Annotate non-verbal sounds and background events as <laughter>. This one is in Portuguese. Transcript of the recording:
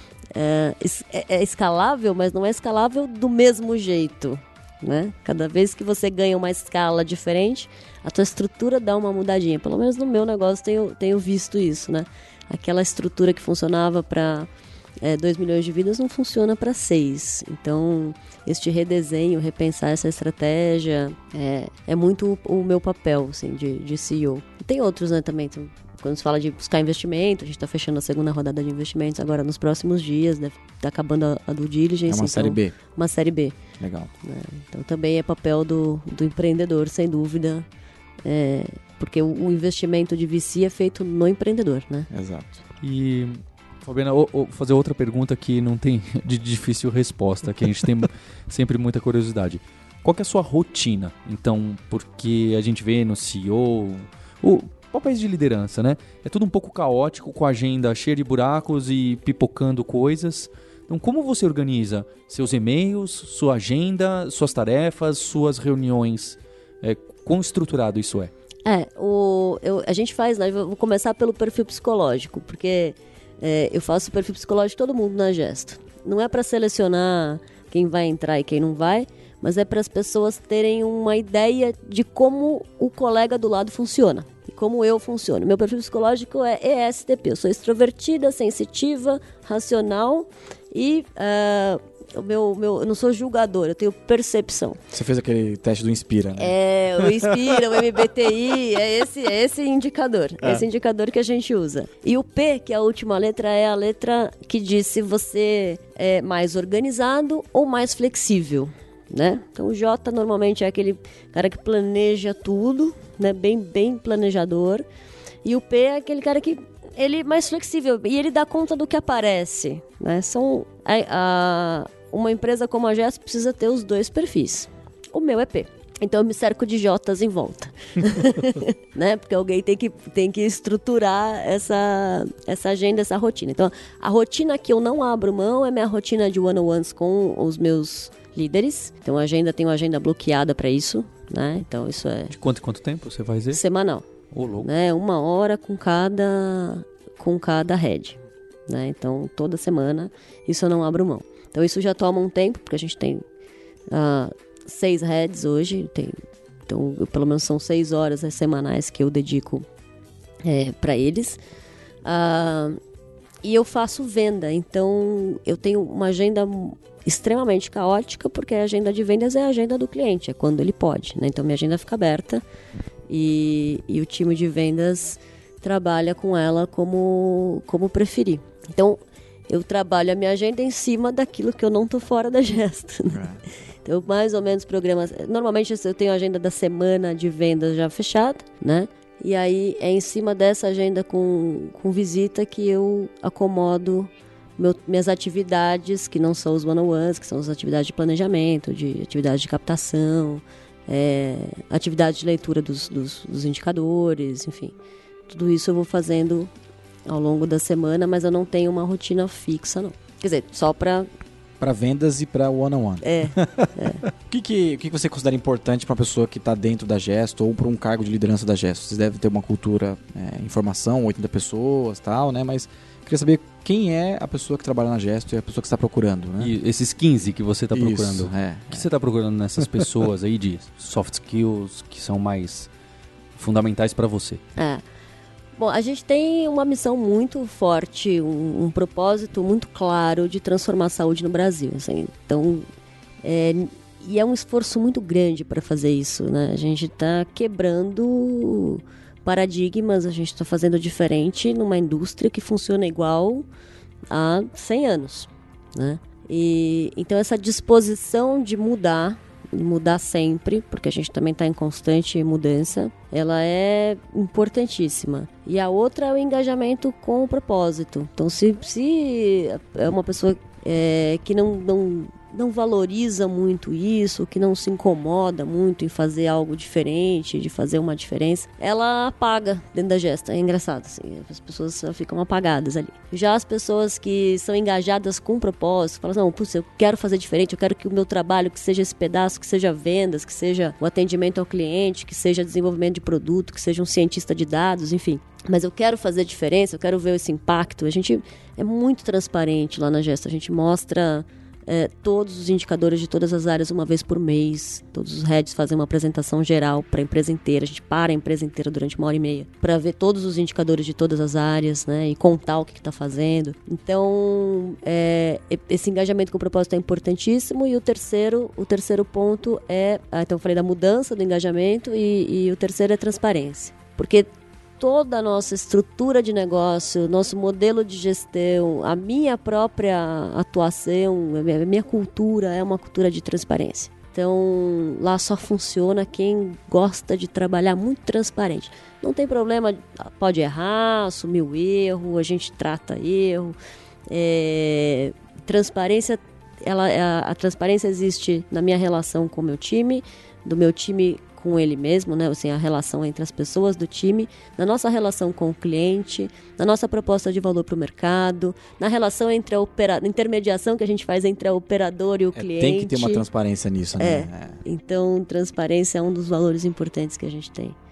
é, es- é, é escalável, mas não é escalável do mesmo jeito, né? Cada vez que você ganha uma escala diferente, a tua estrutura dá uma mudadinha. Pelo menos no meu negócio tenho, tenho visto isso, né? Aquela estrutura que funcionava para 2 milhões de vidas não funciona para 6. Então, este redesenho, repensar essa estratégia é, é muito o, meu papel assim, de, de CEO. E tem outros né, também. Então, quando se fala de buscar investimento, a gente está fechando a segunda rodada de investimentos agora nos próximos dias, deve tá acabando a, a É diligence. uma então, série B. Uma série B. Legal. né? Então também é papel do, do empreendedor, sem dúvida. É, porque o, o investimento de VC é feito no empreendedor, né? Exato. E, Fabiana, o- fazer outra pergunta que não tem <laughs> de difícil resposta, que a gente tem <laughs> sempre muita curiosidade. Qual que é a sua rotina? Então, porque a gente vê no CEO, o papéis de liderança, né? É tudo um pouco caótico, com a agenda cheia de buracos e pipocando coisas. Então, como você organiza seus e-mails, sua agenda, suas tarefas, suas reuniões? É, quão estruturado isso é? É, o, eu- a gente faz? Eu vou começar pelo perfil psicológico, porque é, eu faço o perfil psicológico de todo mundo na Gesto. Não é para selecionar quem vai entrar e quem não vai, mas é para as pessoas terem uma ideia de como o colega do lado funciona e como eu funciono. Meu perfil psicológico é ESTP. Eu sou extrovertida, sensitiva, racional e ah, o meu, meu, eu não sou julgador, eu tenho percepção. Você fez aquele teste do Inspira, né? É, o Inspira, o MBTI, é esse, é esse indicador. É. esse indicador que a gente usa. E o P, que é a última letra, é a letra que diz se você é mais organizado ou mais flexível. Né? Então o J normalmente é aquele cara que planeja tudo, né? Bem, bem planejador. E o P é aquele cara que ele é mais flexível e ele dá conta do que aparece, né? São a- a- uma empresa como a Jess precisa ter os dois perfis. O meu é P. Então eu me cerco de J's em volta. <laughs> <laughs> né? Porque alguém tem que, tem que estruturar essa, essa agenda, essa rotina. Então, a rotina que eu não abro mão é minha rotina de one-on-ones com os meus líderes. Então, a agenda tem uma agenda bloqueada para isso, né? Então, isso é De quanto em quanto tempo você vai fazer? semanal Ô, louco. né? Uma hora com cada com cada head, né? Então toda semana isso eu não abro mão. Então isso já toma um tempo porque a gente tem ah, seis heads hoje, tem então pelo menos são seis horas semanais que eu dedico para eles. Ah, e eu faço venda, então eu tenho uma agenda extremamente caótica porque a agenda de vendas é a agenda do cliente, é quando ele pode, né? Então minha agenda fica aberta e, e o time de vendas trabalha com ela como, como preferir. Então, eu trabalho a minha agenda em cima daquilo que eu não tô fora da gesta. né? Então, mais ou menos programas. Normalmente eu tenho a agenda da semana de vendas já fechada, né? E aí é em cima dessa agenda com, com visita que eu acomodo meu- minhas atividades, que não são os one-on-ones, que são as atividades de planejamento, de atividade de captação, é, atividade de leitura dos, dos, dos indicadores, enfim. Tudo isso eu vou fazendo ao longo da semana, mas eu não tenho uma rotina fixa, não. Quer dizer, só pra. Para vendas e para one-on-one. É, O <laughs> que, que, o que você considera importante para uma pessoa que está dentro da Gesto ou para um cargo de liderança da Gesto? Vocês devem ter uma cultura, é, informação, 80 pessoas tal, né? Mas queria saber quem é a pessoa que trabalha na Gesto e a pessoa que está procurando, né? E esses 15 que você está Isso, procurando. é. O que você está procurando nessas pessoas aí de soft skills que são mais fundamentais para você? É. Bom, a gente tem uma missão muito forte, um, um propósito muito claro de transformar a saúde no Brasil. assim. Então, é, e é um esforço muito grande para fazer isso, né? A gente está quebrando paradigmas, a gente está fazendo diferente numa indústria que funciona igual há 100 anos, né? E, então essa disposição de mudar mudar sempre, porque a gente também está em constante mudança, ela é importantíssima. E a outra é o engajamento com o propósito. Então, se, se é uma pessoa é, que não, não não valoriza muito isso, que não se incomoda muito em fazer algo diferente, de fazer uma diferença, ela apaga dentro da gesta. É engraçado, assim, as pessoas ficam apagadas ali. Já as pessoas que são engajadas com propósito, falam, não, putz, eu quero fazer diferente, eu quero que o meu trabalho, que seja esse pedaço, que seja vendas, que seja o atendimento ao cliente, que seja desenvolvimento de produto, que seja um cientista de dados, enfim, mas eu quero fazer diferença, eu quero ver esse impacto. A gente é muito transparente lá na Gesta, a gente mostra é, todos os indicadores de todas as áreas uma vez por mês. Todos os heads fazem uma apresentação geral para a empresa inteira. A gente para a empresa inteira durante uma hora e meia para ver todos os indicadores de todas as áreas, né? E contar o que está fazendo. Então, é, esse engajamento com o propósito é importantíssimo. E o terceiro, o terceiro ponto é, ah, então eu falei da mudança do engajamento e, e o terceiro é transparência, porque toda a nossa estrutura de negócio, nosso modelo de gestão, a minha própria atuação, a minha cultura é uma cultura de transparência. Então, lá só funciona quem gosta de trabalhar muito transparente. Não tem problema, pode errar, assumir o erro, a gente trata erro. É, transparência, ela, a, a transparência existe na minha relação com o meu time, do meu time com ele mesmo, né? Assim, a relação entre as pessoas do time, na nossa relação com o cliente, na nossa proposta de valor para o mercado, na relação entre a opera... intermediação que a gente faz entre a operador e o é, cliente. Tem que ter uma transparência nisso, né? É. é. Então, transparência é um dos valores importantes que a gente tem.